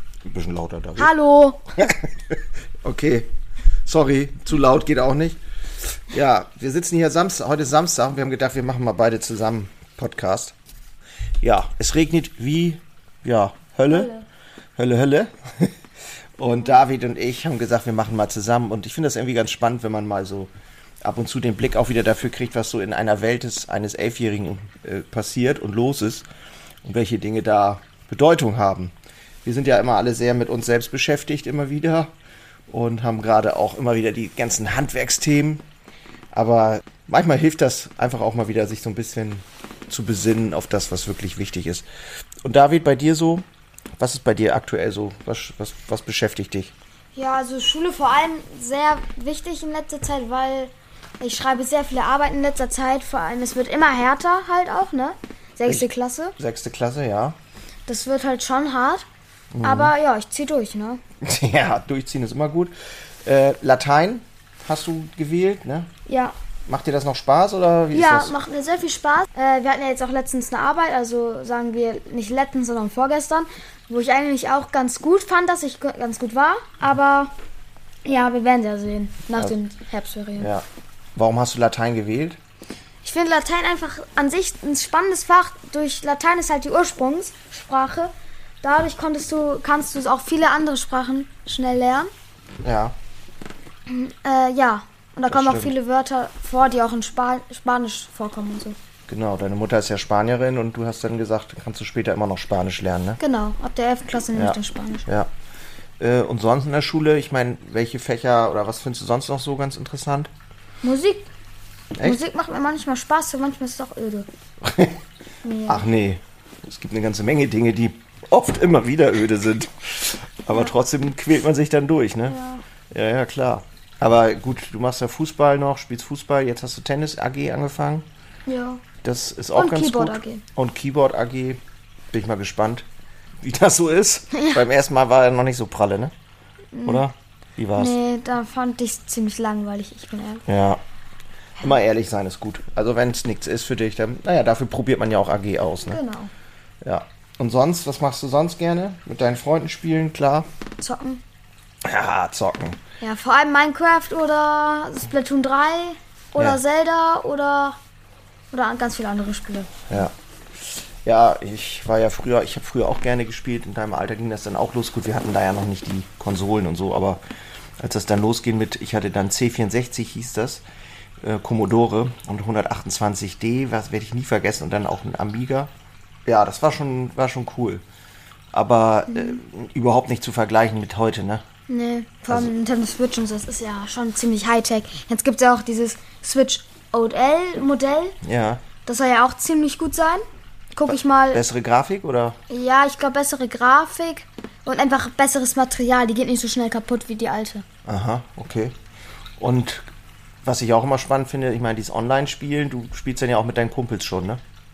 Ein bisschen lauter da. Hallo. Okay. Sorry, zu laut geht auch nicht. Ja, wir sitzen hier Samstag, heute ist Samstag und wir haben gedacht, wir machen mal beide zusammen Podcast. Ja, es regnet wie, ja, Hölle. Hölle, Hölle. Und David und ich haben gesagt, wir machen mal zusammen. Und ich finde das irgendwie ganz spannend, wenn man mal so ab und zu den Blick auch wieder dafür kriegt, was so in einer Welt des, eines Elfjährigen äh, passiert und los ist und welche Dinge da Bedeutung haben. Wir sind ja immer alle sehr mit uns selbst beschäftigt, immer wieder und haben gerade auch immer wieder die ganzen Handwerksthemen. Aber manchmal hilft das einfach auch mal wieder, sich so ein bisschen zu besinnen auf das, was wirklich wichtig ist. Und David, bei dir so, was ist bei dir aktuell so? Was, was, was beschäftigt dich? Ja, also Schule vor allem sehr wichtig in letzter Zeit, weil ich schreibe sehr viele Arbeiten in letzter Zeit. Vor allem, es wird immer härter halt auch, ne? Sechste Ich- Klasse. Sechste Klasse, ja. Das wird halt schon hart. Aber ja, ich zieh durch, ne? Ja, durchziehen ist immer gut. Äh, Latein hast du gewählt, ne? Ja. Macht dir das noch Spaß oder wie Ja, ist das? macht mir sehr viel Spaß. Äh, wir hatten ja jetzt auch letztens eine Arbeit, also sagen wir nicht letztens, sondern vorgestern, wo ich eigentlich auch ganz gut fand, dass ich g- ganz gut war. Aber ja, wir werden ja sehen nach den Herbstferien. ja. Warum hast du Latein gewählt? Ich finde Latein einfach an sich ein spannendes Fach. Durch Latein ist halt die Ursprungssprache. Dadurch konntest du, kannst du es auch viele andere Sprachen schnell lernen. Ja. Äh, ja. Und da kommen auch stimmt. viele Wörter vor, die auch in Spa Spanisch vorkommen und so. Genau, deine Mutter ist ja Spanierin und du hast dann gesagt, dann kannst du später immer noch Spanisch lernen, ne? Genau, ab der 11. Klasse nehme Ja. ich dann Spanisch. Ja. Äh, und sonst in der Schule, ich meine, welche Fächer oder was findest du sonst noch so ganz interessant? Musik. Echt? Musik macht mir manchmal Spaß, so manchmal ist es auch öde. Ach nee, es gibt eine ganze Menge Dinge, die oft immer wieder öde sind. Aber trotzdem quält man sich dann durch, ne? Ja. ja, klar. Aber gut, du machst ja Fußball noch, spielst Fußball, jetzt hast du Tennis AG angefangen. Ja. Das ist auch Und ganz Keyboard gut. AG. Und Keyboard AG. Bin ich mal gespannt, wie das so ist. Beim ersten Mal war er noch nicht so pralle, ne? Oder? Wie war's? Mhm. Nee, da fand ich es ziemlich langweilig, ich bin ehrlich. Ja. Immer ehrlich sein ist gut. Also wenn es nichts ist für dich, dann, naja, dafür probiert man ja auch AG aus, ne? Genau. Ja. Und sonst, was machst du sonst gerne? Mit deinen Freunden spielen, klar. Zocken. Ja, zocken. Ja, vor allem Minecraft oder Splatoon 3 oder Ja. Zelda oder, oder ganz viele andere Spiele. Ja. Ja, ich war ja früher, ich habe früher auch gerne gespielt. In deinem Alter ging das dann auch los. Gut, wir hatten da ja noch nicht die Konsolen und so, aber als das dann losging mit, ich hatte dann C64 hieß das, äh, Commodore und 128D, was werde ich nie vergessen und dann auch ein Amiga. Ja, das war schon, war schon cool. Aber äh, überhaupt nicht zu vergleichen mit heute, ne? Nee, vor Also- allem Nintendo Switch und so, das ist ja schon ziemlich Hightech. Jetzt gibt es ja auch dieses Switch OL-Modell. Ja. Das soll ja auch ziemlich gut sein. Guck ich mal. Bessere Grafik oder? Ja, ich glaube, bessere Grafik und einfach besseres Material. Die geht nicht so schnell kaputt wie die alte. Aha, okay. Und was ich auch immer spannend finde, ich meine, dieses Online-Spielen, du spielst dann ja auch mit deinen Kumpels schon, ne?